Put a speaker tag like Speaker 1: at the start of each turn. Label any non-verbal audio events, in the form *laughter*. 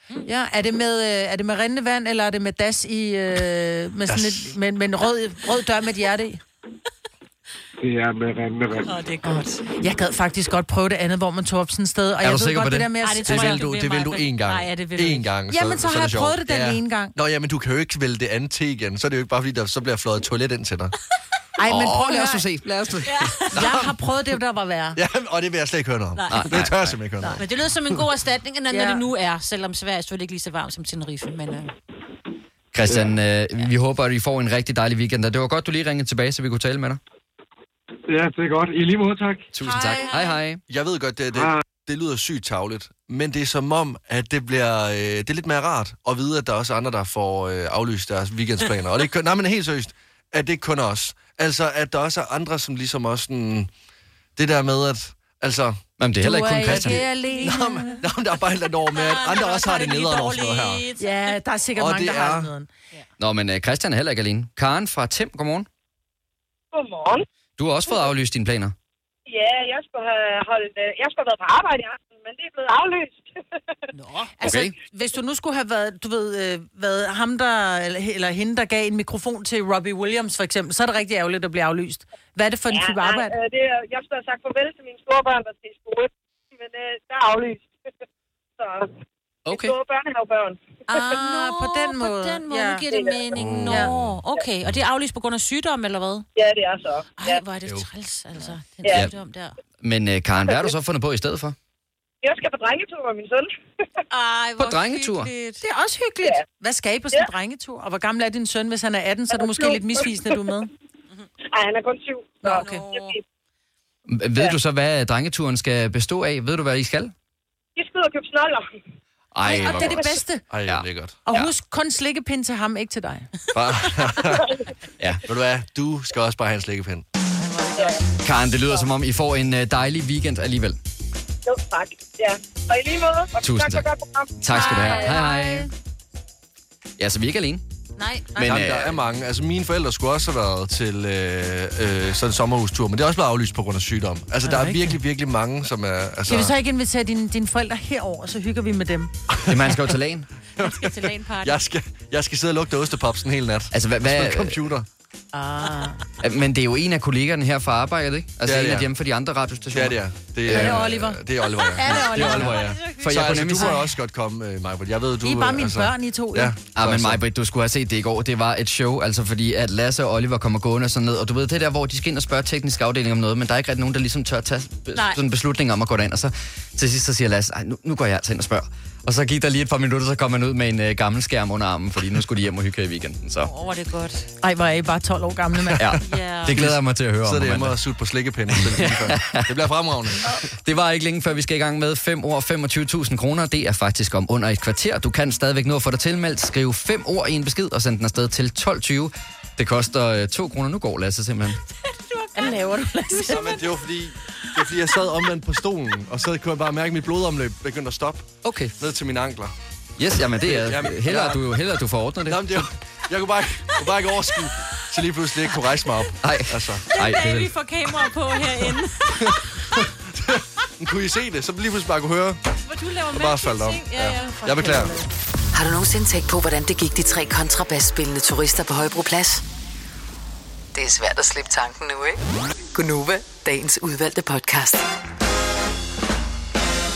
Speaker 1: Ja, er det med, øh, er det med rindende vand, eller er det med das i... Øh, med, sådan et, med, med en rød, rød dør med et hjerte i?
Speaker 2: Det er med rand med rand.
Speaker 1: Åh, det er godt. Jeg gad faktisk godt prøve det andet, hvor man tog op sådan et sted. Og jeg
Speaker 3: du
Speaker 1: ved
Speaker 3: sikker
Speaker 1: godt,
Speaker 3: på
Speaker 1: det?
Speaker 3: det?
Speaker 1: der med at...
Speaker 3: Ej, det tror Det jeg vil ikke, du- det det vil vil du mig, men- én gang. Nej, ja, det vil jeg
Speaker 1: en
Speaker 3: Én ikke. gang, så-
Speaker 1: Jamen, så,
Speaker 3: så
Speaker 1: har
Speaker 3: er
Speaker 1: jeg
Speaker 3: det sjovt.
Speaker 1: prøvet det den
Speaker 3: Ja.
Speaker 1: ene gang.
Speaker 3: Nå ja, men du kan jo ikke vælge det andet til igen. Så er det jo ikke bare, fordi der, så bliver fløjet et toilet ind til dig.
Speaker 1: Ej, men
Speaker 3: Åh,
Speaker 1: prøv
Speaker 3: lad os nu
Speaker 1: at
Speaker 4: se. Lad os se.
Speaker 1: Jeg har prøvet det, der var værre.
Speaker 3: Ja, og det vil jeg slet ikke høre noget om.
Speaker 5: Nej.
Speaker 3: Nej,
Speaker 5: Nej,
Speaker 3: det tør jeg simpelthen ikke høre noget om.
Speaker 5: Men det lyder som en god erstatning, når
Speaker 1: Ja.
Speaker 5: ja. det nu er, selvom Sverige er selvfølgelig ikke lige så varmt som Tenerife. Men, øh,
Speaker 4: Christian, øh, vi håber, at I får en rigtig dejlig weekend, og det var godt, du lige ringede tilbage, så vi kunne tale med dig.
Speaker 2: Ja, det er godt. I lige måde, tak.
Speaker 4: Tusind tak. Hej, hej.
Speaker 3: Jeg ved godt, det, det, det lyder sygt tavligt, men det er som om, at det bliver øh, det er lidt mere rart at vide, at der er også andre, der får øh, aflyst deres weekendsplaner. og det er, ikke kun- nej, men helt seriøst, at det ikke kun er os. Altså, at der også er andre, som ligesom også sådan, det der med, at altså...
Speaker 4: Jamen, det er heller ikke kun
Speaker 1: Det er alene.
Speaker 3: Nå, men, nå, men der er bare et eller andet over med,
Speaker 1: *laughs*
Speaker 3: at andre også har det nederen over sådan noget her.
Speaker 1: Ja, der er sikkert
Speaker 3: Og
Speaker 1: mange,
Speaker 3: det
Speaker 1: der har
Speaker 3: er-
Speaker 1: det nederen.
Speaker 4: Nå, men øh, Christian er heller ikke alene. Karen fra Tim, godmorgen.
Speaker 6: Godmorgen.
Speaker 4: Du har også fået aflyst dine planer.
Speaker 6: Ja, jeg skulle have, holdt, øh, jeg skulle have været på arbejde i aften, men det er blevet aflyst. *laughs*
Speaker 1: Altså, hvis du nu skulle have været, du ved, øh, været ham der, eller, eller hende, der gav en mikrofon til Robbie Williams, for eksempel, så er det rigtig ærgerligt at blive aflyst. Hvad er det for en type
Speaker 6: nej,
Speaker 1: arbejde?
Speaker 6: øh, det er, jeg skulle have sagt farvel til mine store børn, der skal i skole, men øh, der er aflyst. *laughs* Så
Speaker 4: okay.
Speaker 6: mine store børnehavebørn.
Speaker 1: Ah, på den måde.
Speaker 5: på den måde ja. giver det
Speaker 2: Mm.
Speaker 5: mening. Nå, okay. Og det er aflyst på grund af sygdom, eller hvad?
Speaker 6: Ja, det er så.
Speaker 5: Ej, hvor er det træls, altså. Den
Speaker 4: Ja.
Speaker 5: sygdom der.
Speaker 6: *laughs*
Speaker 4: Men øh, Karen, hvad har du så fundet på i stedet for?
Speaker 6: Jeg skal på drengetur med min søn. *laughs*
Speaker 5: Ej,
Speaker 1: På drengetur?
Speaker 5: Hyggeligt.
Speaker 1: Det er også hyggeligt. Ja. Hvad skal I på sådan en ja. drengetur? Og hvor gammel er din søn, hvis han er 18? Så er det måske lidt misvisende, du er med.
Speaker 6: Nej, han er kun syv.
Speaker 1: Nå, okay.
Speaker 4: Ved du så, hvad drengeturen skal bestå af? Ved du, hvad I skal?
Speaker 6: De skal ud og købe snoller.
Speaker 4: Ej,
Speaker 1: og
Speaker 4: hvor
Speaker 1: det er det
Speaker 4: godt. *laughs*
Speaker 1: bedste.
Speaker 4: Ej, ja. lækkert.
Speaker 1: Og husk kun slikkepind til ham, ikke til dig.
Speaker 3: ja. Ved du hvad? Du skal også bare have en slikkepind.
Speaker 4: Karen, det lyder som om, I får en øh, dejlig weekend alligevel.
Speaker 6: Jo, tak. Ja. Og i lige måde. Og
Speaker 4: Tusind
Speaker 6: for
Speaker 4: tak.
Speaker 6: godt program.
Speaker 4: Tak skal du have. Hej, hej. Ja, så vi er ikke alene. øh,
Speaker 5: Nej,
Speaker 3: Men Jamen, der er mange. Altså, mine forældre skulle også have været til øh, øh, sådan en sommerhustur, men det er også blevet aflyst på grund af sygdom. Altså,
Speaker 1: Er
Speaker 3: der
Speaker 1: det
Speaker 3: er virkelig, virkelig mange, som er... Altså,
Speaker 1: Kan vi så ikke invitere dine, dine forældre herover, så hygger vi med dem?
Speaker 4: Jamen, han skal jo til lægen.
Speaker 5: Han skal til LAN-party.
Speaker 3: jeg, skal, jeg skal sidde og lugte ostepopsen en hel nat.
Speaker 4: Altså, hvad... hvad
Speaker 3: Spille *laughs* computer.
Speaker 1: Ah.
Speaker 4: Men det er jo en af kollegerne her fra arbejdet, ikke? Altså,
Speaker 3: Ja,
Speaker 4: ja,
Speaker 3: det
Speaker 4: en
Speaker 3: er.
Speaker 4: af dem fra de andre radiostationer.
Speaker 3: Ja, det er. Det
Speaker 1: Er
Speaker 3: er,
Speaker 1: det Oliver?
Speaker 3: Det er Oliver, ja.
Speaker 1: Er det Oliver?
Speaker 3: Det *laughs* er Oliver, ja.
Speaker 4: For
Speaker 3: For
Speaker 4: jeg
Speaker 3: jeg
Speaker 4: kunne
Speaker 3: altså,
Speaker 4: nemlig
Speaker 3: du må
Speaker 4: sige-
Speaker 3: også godt komme, øh, Majbert. Jeg ved, du...
Speaker 1: I er bare
Speaker 3: øh,
Speaker 1: mine
Speaker 3: altså,
Speaker 1: børn, I to, jo.
Speaker 3: Ja.
Speaker 4: Ah, men
Speaker 3: Altså.
Speaker 4: mig, du skulle have set det i går. Det var et show, altså fordi at Lasse og Oliver kommer gående sådan ned. Og du ved, det der, hvor de skal ind og spørge teknisk afdeling om noget, men der er ikke rigtig nogen, der ligesom tør tage be-
Speaker 5: Nej.
Speaker 4: sådan en beslutning om at gå derind. Og så til sidst så siger Lasse, "Ej, nu, nu går jeg altså ind og spørger. Og så gik der lige et par minutter, så kom han ud med en øh, gammel skærm under armen, fordi nu skulle de hjem og hygge her i weekenden. Så
Speaker 5: Åh, oh, det er godt.
Speaker 1: Ej, hvor er I bare 12 år gamle, mand.
Speaker 4: ja,
Speaker 5: Ja.
Speaker 4: det glæder jeg mig til at høre om. på
Speaker 3: Sidder derhjemme
Speaker 4: mandag.
Speaker 3: og sutter på slikkepinden. det bliver fremragende.
Speaker 4: Det var ikke længe før, vi skal i gang med 5 ord 25.000 kroner. Det er faktisk om under et kvarter. Du kan stadigvæk nå at få dig tilmeldt. Skriv 5 ord i en besked og send den afsted til 12.20. Det koster 2 kroner. Nu går Lasse simpelthen.
Speaker 1: Hvad laver du, Lasse?
Speaker 3: Jamen, det var fordi, det var fordi, jeg sad omvendt på stolen, og så kunne jeg bare mærke, at mit blodomløb begyndte at stoppe.
Speaker 4: Okay.
Speaker 3: Ned til mine ankler.
Speaker 4: Yes, jamen det er...
Speaker 3: Jamen,
Speaker 4: Hellere,
Speaker 3: ja.
Speaker 4: du, hellere du får ordnet det.
Speaker 3: Jamen, det var, jeg kunne bare, ikke- kunne bare ikke overskue, så lige pludselig ikke kunne rejse mig op.
Speaker 4: Nej.
Speaker 3: Altså,
Speaker 4: Ej, det
Speaker 5: Vi
Speaker 4: er...
Speaker 5: får kamera på herinde,
Speaker 3: kunne I se det? Så lige pludselig bare kunne høre.
Speaker 5: hvor du laver
Speaker 3: Jeg *laughs* bare faldt om. Ja. Jeg beklager.
Speaker 7: Har du nogensinde tænkt på, hvordan det gik de tre kontrabasspillende turister på Højbroplads? Det er svært at slippe tanken nu, ikke? Gunova, dagens udvalgte podcast.